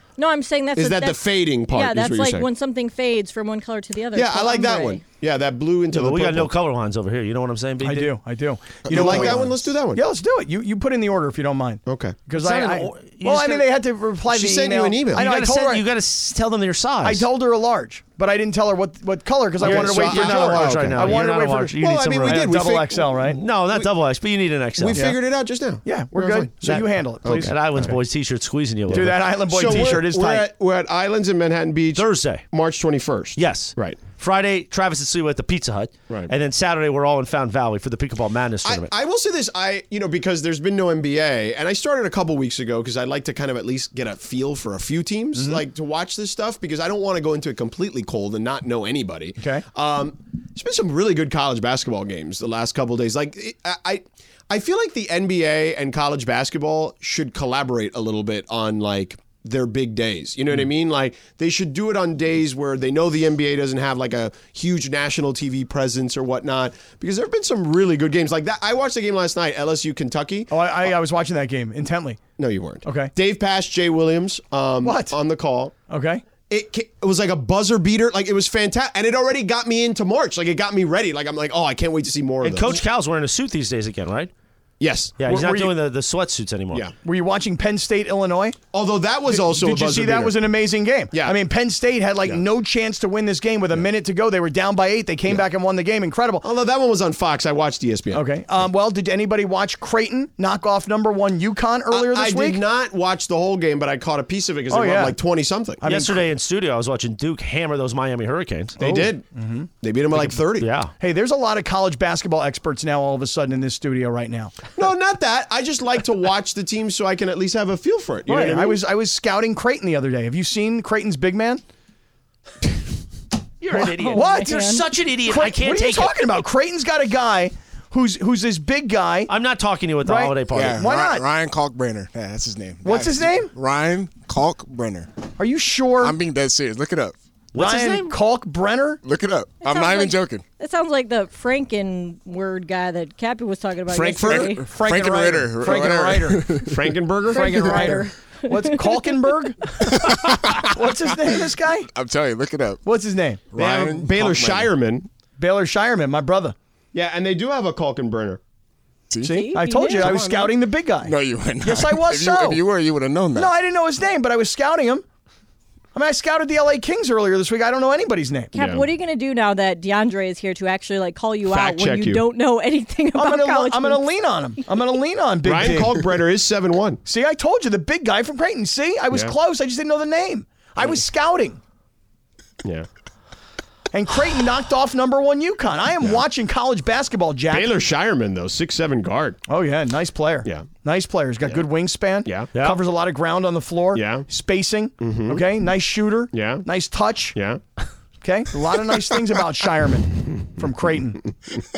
No, I'm saying that's Is a- that the that's- fading part, Yeah, is that's what you're like saying? when something fades from one color to the other. Yeah, It's I called like that ombre. one. Yeah, that blue into the But we got purple. no color lines over here. You know what I'm saying? BD? I do. I do. You don't like what? that one? Let's do that one. Yeah, let's do it. You you put in the order if you don't mind. Okay. Because It's I, not I an or- you well, just I mean gotta- they had to reply. She to the sent you email. an email. I You know. I gotta, told her. send- you gotta s- tell them their size. I told her a large, but I didn't tell her what what color because I wanted so to wait for You're I'm George. not a large right now. I wanted You're to not wait a large. for You Well, need I some mean, we room. did. Yeah, we double fig- XL, right? No, not double X, but you need an XL. We Yeah. figured it out just now. Yeah, we're We're good. fine. So That- you handle it, please. That Islands Boys t-shirt squeezing you a little Dude, bit. that Island Boy So we're- T-shirt is we're tight. At, we're at Islands in Manhattan Beach Thursday. March 21st. Yes. Right. Friday, Travis and Sue at the Pizza Hut. Right. And then Saturday, we're all in Found Valley for the Pickleball Madness I, tournament. I will say this, I you know because there's been no NBA, and I started a couple weeks ago because I'd like to kind of at least get a feel for a few teams, like to watch this stuff because I don't want to go into it completely cold and not know anybody. Okay. Um, there's been some really good college basketball games the last couple of days. Like it- I, I, I feel like the NBA and college basketball should collaborate a little bit on like their big days. You know Hmm. what I mean? Like they should do it on days where they know the NBA doesn't have like a huge national TV presence or whatnot. Because there have been some really good games like that. I watched the game last night, LSU Kentucky. Oh, I, I, I was watching that game intently. No, you weren't. Okay. Dave passed Jay Williams. Um, What? on the call? Okay. it, ca- it was like a buzzer beater. Like it was fantastic, and it already got me into March. Like it got me ready. Like I'm like, oh, I can't wait to see more and of those. Coach Cal's wearing a suit these days again, right? yes, Yeah, he's Were- not were you- doing the, the sweatsuits anymore. yeah. Were you watching Penn State, Illinois? Although that was also Did a you buzzer see that beater. was an amazing game? Yeah. I mean, Penn State had like Yeah. no chance to win this game with a minute to go. They were down by eight. They came back and won the game. Incredible. Although that one was on Fox, I watched E ESPN. Okay. Um, well, did anybody watch Creighton knock off number one UConn earlier I, this I week? did not watch the whole game, but I caught a piece of it because Oh, they were up yeah. like twenty something. Yesterday in studio, I was watching Duke hammer those Miami Hurricanes. they did. Oh. Mm-hmm. They beat him by like thirty. Yeah. Hey, there's a lot of college basketball experts now all of a sudden in this studio right now. No, not that. I just like to watch the team so I can at least have a feel for it. You know right. what I I mean? was I was scouting Creighton the other day. Have you seen Creighton's big man? You're an idiot. What? You're such an idiot. I Creight- can't what are you take talking it. about? Creighton's got a guy who's who's this big guy. I'm not talking to you at the Right. holiday party. Why Ry- not? Ryan Kalkbrenner. Yeah, that's his name. What's his name? Ryan Kalkbrenner. Are you sure? I'm being dead serious. Look it up. What's his Ryan name? Kalkbrenner? Look it up. I'm Sounds not even like- joking. That sounds like the Franken word guy that Cappy was talking about. Frankfurter? yesterday. Frankenreiter. Frankenreiter. Frankenberger. Frankenreiter. What's Kalkenberg? What's his name? This guy? I'm telling you, look it up. What's his name? They have Ryan Baylor Kalkbrenner. Shireman. Baylor Shireman, my brother. Yeah, and they do have a Kalkenbrenner. See, I told you I was scouting the big guy. No, you wouldn't. Yes, I was, If you, so. if you were, you would have known that. No, I didn't know his name, but I was scouting him. I mean, I scouted the LA Kings earlier this week. I don't know anybody's name. Cap, what are you going to do now that DeAndre is here to actually like call you Fact out when check you, you. don't know anything I'm about gonna, college? I'm gonna hoops? lean on him. I'm gonna lean on Big Ryan Dig. Kalkbrenner is seven one. See, I told you the big guy from Creighton. See, I was Yeah. close. I just didn't know the name. I was scouting, Yeah. and Creighton knocked off number one UConn. I am watching college basketball, Jack. Baylor Shireman though, six seven guard. Oh yeah, nice player. Yeah. nice player. He's got good wingspan. Yeah. Yeah. covers a lot of ground on the floor. Yeah. Mm-hmm. spacing. Okay, nice shooter. Yeah. nice touch. Yeah. Okay, a lot of nice things about Shireman from Creighton.